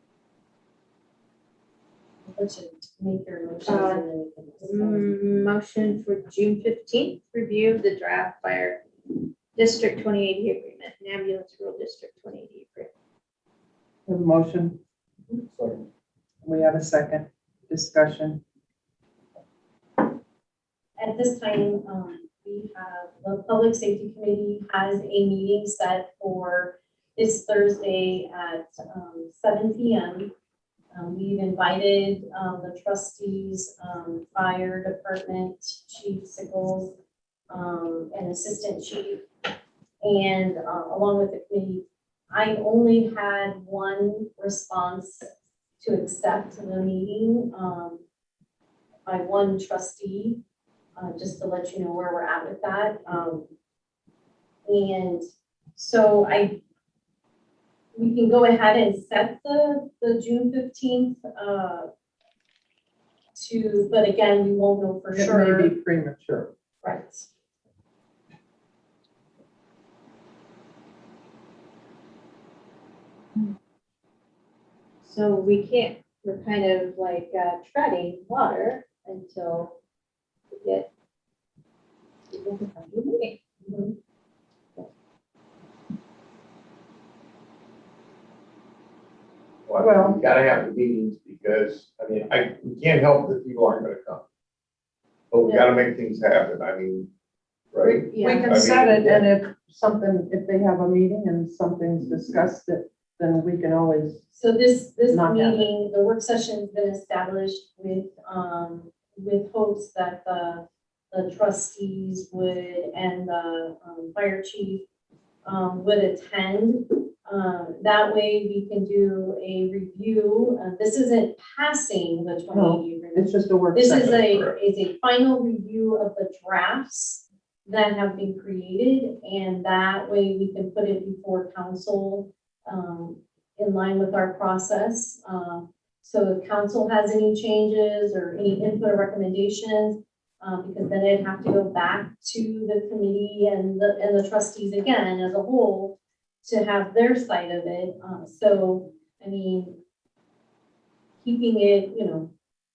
let's just make your motions Uh, and then we can discuss. Mm, Motion for June fifteenth, review of the draft fire District twenty eighty agreement, and ambulance rural district twenty eighty agreement. We have a motion. We have a second discussion. At this time, um, we have, the Public Safety Committee has a meeting set for this Thursday at, um, seven P M. Um, we've invited, um, the trustees, um, fire department, Chief Sickles, um, and Assistant Chief. And, uh, along with the committee, I only had one response to accept the meeting, um, by one trustee uh, just to let you know where we're at with that. Um, and so I, we can go ahead and set the, the June fifteenth, uh, to, but again, we won't know for It sure. may be premature. Right. So we can't, we're kind of like uh, treading water until we get. we get the final meeting. Mhm. Well- Well, you gotta have the meetings because, I mean, I, we can't help that people aren't gonna come. But we gotta make things happen, I mean, right? We Yeah. can set it and if something, if they have a meeting and something's discussed, that- then we can always So this, this Not gathered. meeting, the work session's been established with, um, with hopes that the, the trustees would and the, um, fire chief, um, would attend. Um, that way we can do a review. Uh, this isn't passing the twenty-eight agreement. It's just a work This is session. a, correct. is a final review of the drafts that have been created, and that way we can put it before council, um, in line with our process. Um, so if council has any changes or any input or recommendations, um, because then it'd have to go back to the committee and the, and the trustees again as a whole to have their side of it. Um, so, I mean, keeping it, you know,